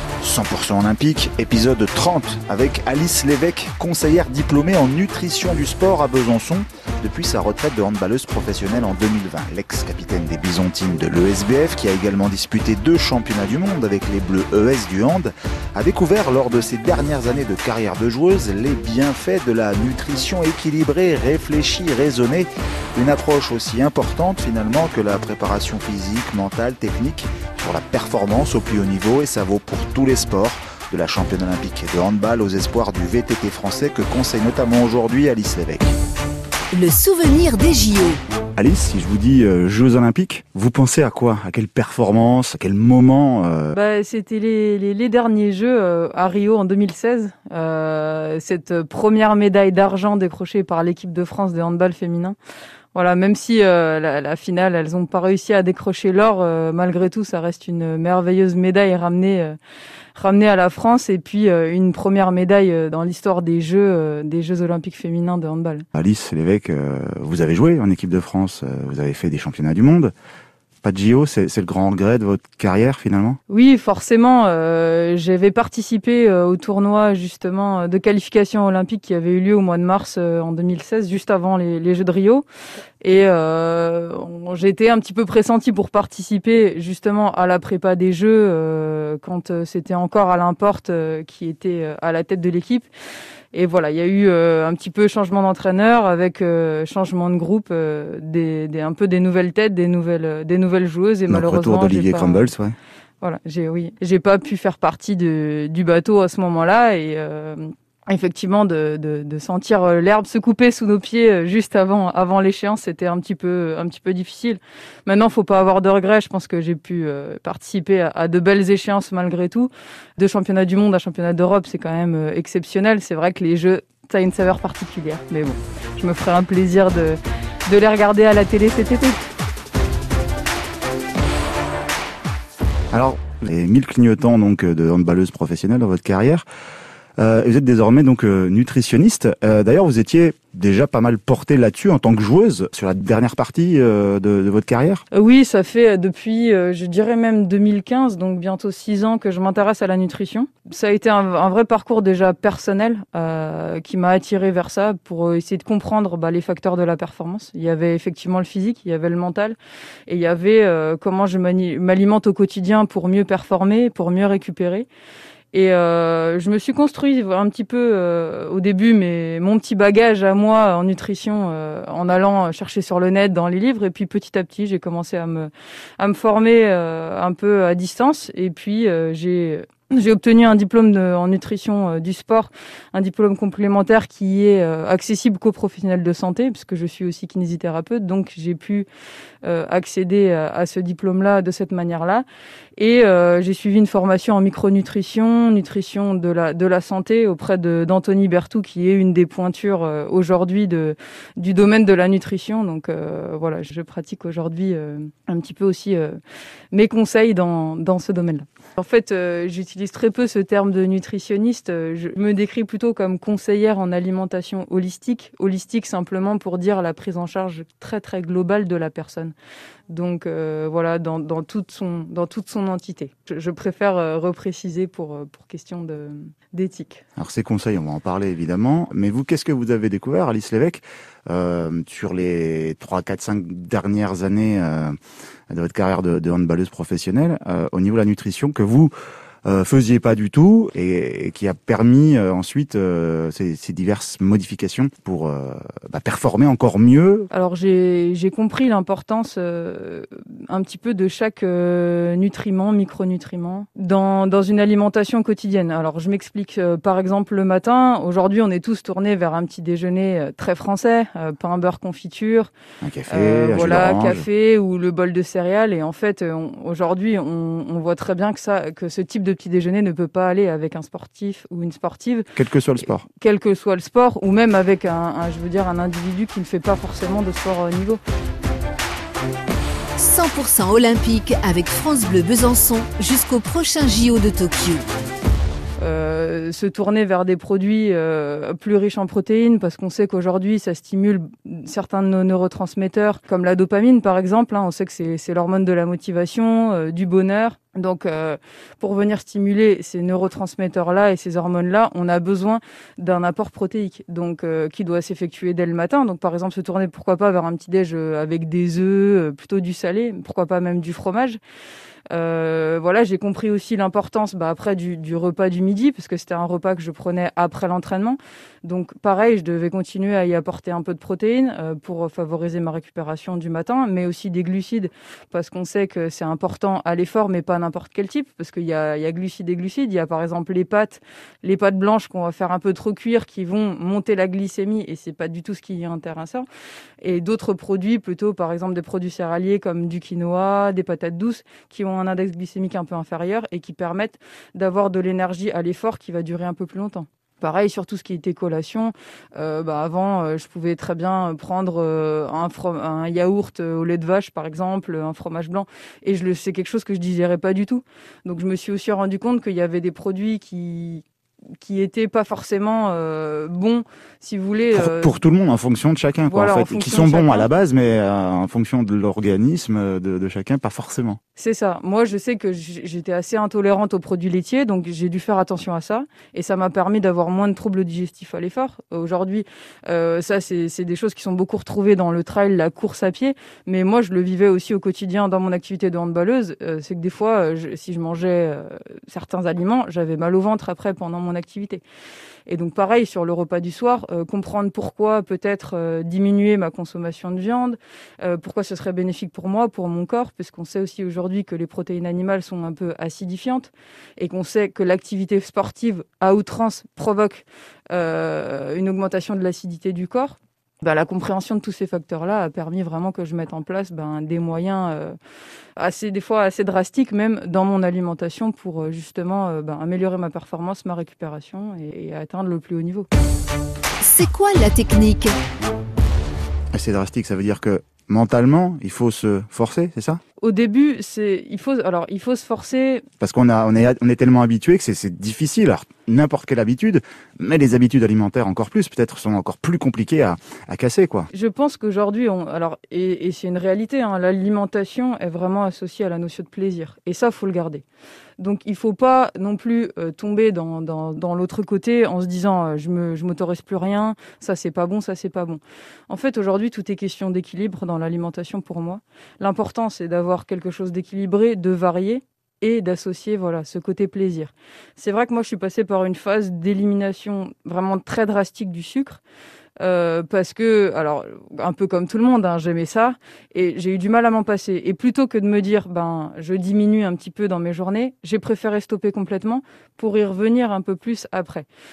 100% olympique, épisode 30, avec Alice Lévesque, conseillère diplômée en nutrition du sport à Besançon depuis sa retraite de handballeuse professionnelle en 2020. L'ex-capitaine des Byzantines de l'ESBF, qui a également disputé deux championnats du monde avec les Bleus ES du hand, a découvert lors de ses dernières années de carrière de joueuse les bienfaits de la nutrition équilibrée, réfléchie, raisonnée, une approche aussi importante finalement que la préparation physique, mentale, technique pour la performance au plus haut niveau et ça vaut pour tous les sports de la championne olympique de handball aux espoirs du VTT français que conseille notamment aujourd'hui Alice Lévesque. Le souvenir des JO. Alice, si je vous dis euh, Jeux Olympiques, vous pensez à quoi? À quelle performance? À quel moment euh? Bah, C'était les, les, les, derniers Jeux euh, à Rio en 2016. cette première médaille d'argent décrochée par l'équipe de France de handball féminin. Voilà, même si la, la, finale, elles n'ont pas réussi à décrocher l'or, malgré tout, ça reste une merveilleuse médaille ramenée ramené à la France et puis euh, une première médaille euh, dans l'histoire des Jeux euh, des Jeux olympiques féminins de handball. Alice Lévesque, vous avez joué en équipe de France, vous avez fait des championnats du monde. Pas de JO, c'est le grand regret de votre carrière finalement? Oui, forcément. Euh, J'avais participé au tournoi justement de qualification olympique qui avait eu lieu au mois de mars en 2016, juste avant les, Jeux de Rio. Et euh, j'ai été un petit peu pressenti pour participer justement à la prépa des Jeux euh, quand euh, c'était encore Alain Porte euh, qui était euh, à la tête de l'équipe. Et voilà, il y a eu un petit peu changement d'entraîneur avec changement de groupe, des, des, un peu des nouvelles têtes, des nouvelles, des nouvelles joueuses. Et Donc, malheureusement, retour d'Olivier Crumbles, ouais. Voilà, j'ai oui, j'ai pas pu faire partie de, du bateau à ce moment-là et effectivement de, de, de sentir euh, l'herbe se couper sous nos pieds euh, juste avant avant l'échéance c'était un petit peu un petit peu difficile. Maintenant faut pas avoir de regrets. Je pense que j'ai pu euh, participer à, de belles échéances malgré tout. De championnat du monde à championnat d'Europe c'est quand même exceptionnel. C'est vrai que les jeux ça a une saveur particulière. Mais bon je me ferai un plaisir de de les regarder à la télé cet été. Alors les mille clignotants donc de handballeuse professionnelle dans votre carrière euh, vous êtes désormais donc euh, nutritionniste. Euh, D'ailleurs, vous étiez déjà pas mal porté là-dessus en tant que joueuse sur la dernière partie de, votre carrière. Oui, ça fait depuis, je dirais même 2015, donc bientôt six ans que je m'intéresse à la nutrition. Ça a été un, un vrai parcours déjà personnel qui m'a attiré vers ça pour essayer de comprendre bah, les facteurs de la performance. Il y avait effectivement le physique, il y avait le mental, et il y avait comment je m'alimente au quotidien pour mieux performer, pour mieux récupérer. Et euh, je me suis construit un petit peu euh, au début mais mon petit bagage à moi en nutrition euh, en allant chercher sur le net dans les livres. Et puis petit à petit j'ai commencé à me à me former euh, un peu à distance. Et puis euh, j'ai j'ai obtenu un diplôme en nutrition euh, du sport, un diplôme complémentaire qui est euh, accessible qu'aux professionnels de santé, puisque je suis aussi kinésithérapeute, donc j'ai pu euh, accéder à, ce diplôme-là de cette manière-là. Et j'ai suivi une formation en micronutrition, nutrition de la de la santé auprès d'Anthony Bertou, qui est une des pointures aujourd'hui du domaine de la nutrition. Donc voilà, je pratique aujourd'hui un petit peu aussi mes conseils dans dans ce domaine-là. En fait, j'utilise très peu ce terme de nutritionniste. Je me décris plutôt comme conseillère en alimentation holistique. Holistique simplement pour dire la prise en charge très très globale de la personne. Donc euh, voilà, dans, toute son, dans toute son entité. Je, je préfère euh, repréciser pour, euh, pour question d'éthique. Alors ces conseils, on va en parler évidemment. Mais vous, qu'est-ce que vous avez découvert, Alice Lévesque, euh, sur les 3, 4, 5 dernières années euh, de votre carrière de, de handballeuse professionnelle, euh, au niveau de la nutrition, que vous euh, faisiez pas du tout et, et qui a permis euh, ensuite euh, ces, ces, diverses modifications pour bah, performer encore mieux. Alors j'ai compris l'importance un petit peu de chaque nutriment, micronutriment dans, dans une alimentation quotidienne. Alors je m'explique par exemple le matin, aujourd'hui on est tous tournés vers un petit déjeuner très français, pain, beurre, confiture, un café, un voilà, café ou le bol de céréales. Et en fait aujourd'hui on, on voit très bien que ça que ce type de petit déjeuner ne peut pas aller avec un sportif ou une sportive. Quel que soit le sport. Quel que soit le sport, ou même avec un, un je veux dire, un individu qui ne fait pas forcément de sport haut niveau. 100% olympique avec France Bleu Besançon jusqu'au prochain JO de Tokyo. Euh, se tourner vers des produits euh, plus riches en protéines parce qu'on sait qu'aujourd'hui ça stimule certains de nos neurotransmetteurs comme la dopamine par exemple. Hein. on sait que c'est l'hormone de la motivation, euh, du bonheur. Donc, pour venir stimuler ces neurotransmetteurs-là et ces hormones-là, on a besoin d'un apport protéique, donc qui doit s'effectuer dès le matin. Donc, par exemple, se tourner pourquoi pas vers un petit déj avec des œufs, plutôt du salé, pourquoi pas même du fromage. Euh, voilà, j'ai compris aussi l'importance bah, après du, du, repas du midi, parce que c'était un repas que je prenais après l'entraînement. Donc pareil, je devais continuer à y apporter un peu de protéines euh, pour favoriser ma récupération du matin, mais aussi des glucides, parce qu'on sait que c'est important à l'effort, mais pas n'importe quel type, parce qu'il y a, y a glucides et glucides. Il y a par exemple les pâtes, les pâtes blanches qu'on va faire un peu trop cuire, qui vont monter la glycémie, et c'est pas du tout ce qui est intéressant. Et d'autres produits, plutôt par exemple des produits céréaliers comme du quinoa, des patates douces, qui ont un index glycémique un peu inférieur et qui permettent d'avoir de l'énergie à l'effort qui va durer un peu plus longtemps. Pareil sur tout ce qui était collation. Euh, bah avant, euh, je pouvais très bien prendre euh, un, un, yaourt au lait de vache, par exemple, un fromage blanc, et je le c'est quelque chose que je digérais pas du tout. Donc je me suis aussi rendu compte qu'il y avait des produits qui qui étaient pas forcément bons, si vous voulez. Pour, tout le monde, en fonction de chacun, quoi, en fait, qui sont bons à la base, mais en fonction de l'organisme de, de, chacun, pas forcément. C'est ça. Moi, je sais que j'étais assez intolérante aux produits laitiers, donc j'ai dû faire attention à ça, et ça m'a permis d'avoir moins de troubles digestifs à l'effort. Aujourd'hui, ça, c'est des choses qui sont beaucoup retrouvées dans le trail, la course à pied, mais moi, je le vivais aussi au quotidien dans mon activité de handballeuse. c'est que des fois, si je mangeais certains aliments, j'avais mal au ventre après pendant mon activité. Et donc pareil sur le repas du soir, euh, comprendre pourquoi peut-être euh, diminuer ma consommation de viande, euh, pourquoi ce serait bénéfique pour moi, pour mon corps, puisqu'on sait aussi aujourd'hui que les protéines animales sont un peu acidifiantes et qu'on sait que l'activité sportive à outrance provoque une augmentation de l'acidité du corps. Bah, la compréhension de tous ces facteurs-là a permis vraiment que je mette en place ben, des moyens euh, assez, des fois assez drastiques même dans mon alimentation pour euh, justement euh, ben, améliorer ma performance, ma récupération et, et, atteindre le plus haut niveau. C'est quoi la technique? Assez drastique, ça veut dire que mentalement, il faut se forcer, c'est ça? Au début, c'est il faut alors il faut se forcer parce qu'on a on est on est tellement habitué que c'est difficile. Alors n'importe quelle habitude, mais les habitudes alimentaires encore plus peut-être sont encore plus compliquées à, à casser quoi. Je pense qu'aujourd'hui on alors et, et c'est une réalité hein, l'alimentation est vraiment associée à la notion de plaisir et ça faut le garder. Donc il faut pas non plus euh, tomber dans, dans, dans l'autre côté en se disant euh, je me je m'autorise plus rien, ça c'est pas bon, ça c'est pas bon. En fait aujourd'hui tout est question d'équilibre dans l'alimentation pour moi. L'important c'est d'avoir quelque chose d'équilibré, de varié et d'associer voilà ce côté plaisir. C'est vrai que moi je suis passée par une phase d'élimination vraiment très drastique du sucre. Euh, parce que, alors, un peu comme tout le monde, hein, j'aimais ça, et j'ai eu du mal à m'en passer. Et plutôt que de me dire, ben, je diminue un petit peu dans mes journées, j'ai préféré stopper complètement pour y revenir un peu plus après.